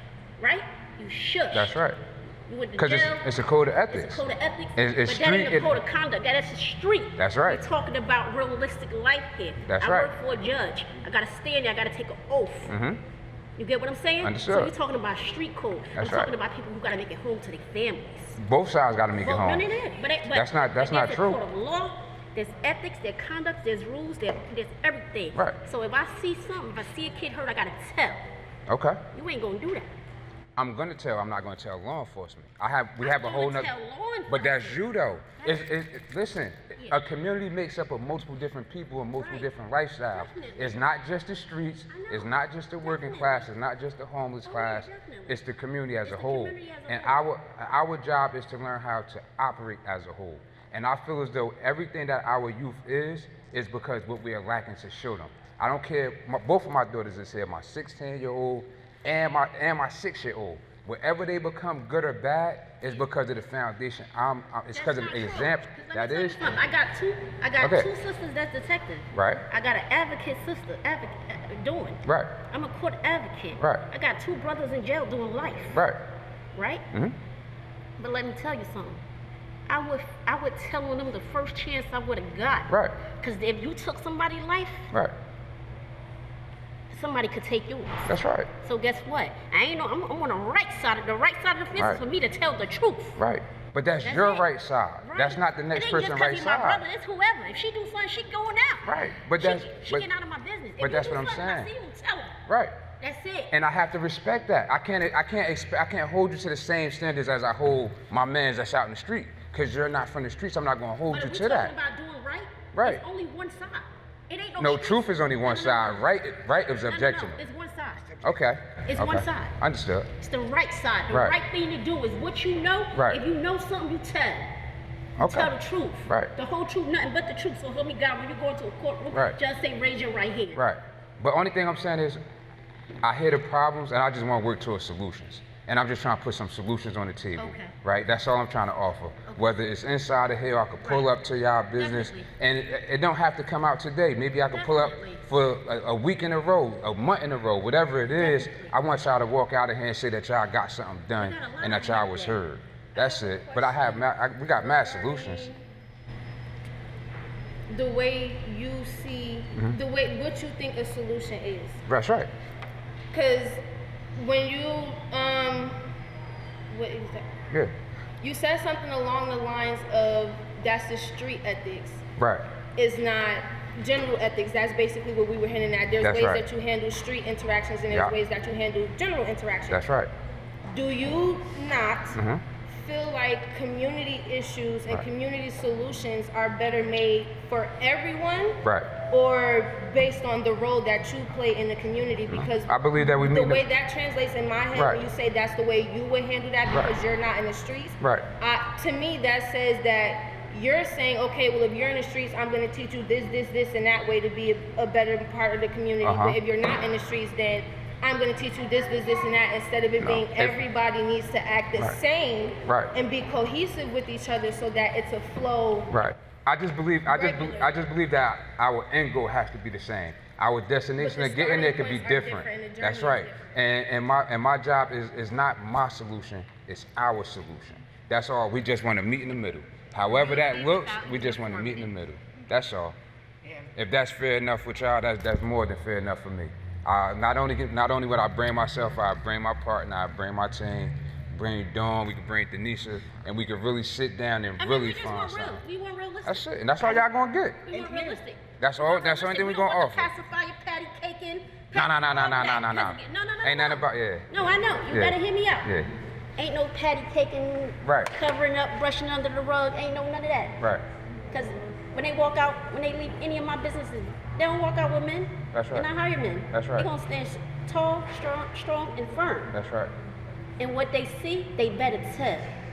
Right? You shushed. That's right. You went to Because it's, jail. it's a code of It's ethics. a code of ethics. It's- it's but that ain't street- a code of conduct. That- That's the street. That's right. We're talking about realistic life here. That's I right. I work for a judge. I gotta stand there. I gotta take an oath. Mhm. You get what I'm saying? Understood. So we're talking about street code. That's I'm right. talking about people who gotta make it home to their families. Both sides got to make it Well, no, home. no, no. But, it- but That's not- that's but there's not a true. Code of law. There's ethics. There's conduct. There's rules. There's, there's everything. Right. So if I see something, if I see a kid hurt, I gotta tell. Okay. You ain't gonna do that. I'm gonna tell. I'm not gonna tell law enforcement. I have. We have a gonna whole nother. tell law But that's you though. It's, it's, it- listen, Yeah. a community makes up of multiple different people and multiple Right. different lifestyles. Definitely. It's not just the streets. I know. It's not just the working Definitely. class. It's not just the homeless Oh, yeah, class. definitely. It's the community as It's a the whole. community as a And whole. our our job is to learn how to operate as a whole. And I feel as though everything that our youth is is because what we are lacking to show them. I don't care. My, both of my daughters is here. My 16 year old and my and my six year old. Whatever they become, good or bad, is because of the foundation. I'm. i it's because of That's the not true. example. 'Cause let That me tell you is. something. I got two. I got Okay. two sisters that's detective. Right. I got an advocate sister advocate uh, doing. Right. I'm a court advocate. Right. I got two brothers in jail doing life. Right. Right. hmm But let me tell you something. I would I would tell on them the first chance I would have got. Right. Because if you took somebody's life, Right. somebody could take yours. That's right. So guess what? I ain't know. I'm, I'm on the right side of the right side of the fence Right. is for me to tell the truth. Right. But that's, That's your it. right side. That's not the It next ain't person just 'cause right he side. My brother, it's whoever. If she do something, she going out. Right, but she, that's- she but- getting out of my business. If but you that's do what I'm something, I saying. see you, tell her. Right. That's it. And I have to respect that. I can't. I can't. Expe- I can't hold you to the same standards as I hold my man's that's out in the street. Cause you're not from the streets. I'm not gonna hold but you if we to talking that. about doing right, Right. It's only one side. It ain't no. no, two- truth is only one No, no, no, side. Right. Right is No, no, objective. No, it's one side. Okay. It's okay. one side. Understood. It's the right side. The Right. right, thing to do is what you know. Right. If you know something, you tell. You Okay. Tell the truth. Right. The whole truth, nothing but the truth. So help me God, when you go into a courtroom, Right. just say raise your right hand. Right. But only thing I'm saying is, I hear the problems and I just want to work towards solutions. And I'm just trying to put some solutions on the table. Okay. Right? That's all I'm trying to offer. Whether it's inside of here, I could pull Right. up to y'all business. Definitely. And it, it don't have to come out today. Maybe I could Definitely. pull up for a, a week in a row, a month in a row, whatever it is. Definitely. I want y'all to walk out of here and say that y'all got something done We got a lot and that of y'all that was there. heard. That's it. But I have, ma- I, we got mad solutions. the way you see Mm-hmm. the way what you think a solution is That's right. because when you um what is that Yeah. you said something along the lines of that's the street ethics Right. it's not general ethics that's basically what we were hinting at there's That's ways right. that you handle street interactions and Yeah. there's ways that you handle general interactions That's right. do you not Mhm. feel like community issues and Right. community solutions are better made for everyone Right. or based on the role that you play in the community because Mm-hmm. I believe that we the meet. way that translates in my head Right. when you say that's the way you would handle that Right. because you're not in the streets Right. uh, to me that says that you're saying okay well if you're in the streets i'm going to teach you this this this and that way to be a, a better part of the community Uh-huh. but if you're not in the streets then i'm going to teach you this this this and that instead of it No. being If- everybody needs to act the Right. same Right. and be cohesive with each other so that it's a flow Right. I just believe I just be, Regular. I just believe that our end goal has to be the same. Our destination But the of getting there could be starting points are different. different and the That's journey right. is different. And and my and my job is is not my solution. It's our solution. That's all. We just want to meet in the middle. However that looks, we just want to meet in the middle. That's all. If that's fair enough with y'all, that's that's more than fair enough for me. Uh, not only get- not only would I bring myself, I bring my partner, I bring my team, bring Dawn, we could bring Denisha, and we could really sit down and I mean, really we just find want something. real. We want realistic. That's it, and that's all y'all gonna get. We want realistic. That's We all- want that's the only realistic. thing we We don't gonna want the offer. Pacifier, patty cake in. Nah, nah, nah, nah, all nah, that. nah, nah, nah. Let's get- No, no, no. Ain't no. nothing about- yeah. No, I know. You Yeah. better hear me out. Yeah. Ain't no patty caking, Right. covering up, brushing under the rug. Ain't no none of that. Right. Because when they walk out, when they leave any of my businesses, they don't walk out with men. That's right. And I hire men. That's right. They're going to stand s- tall, strong, strong, and firm. That's right. And what they see, they better tell.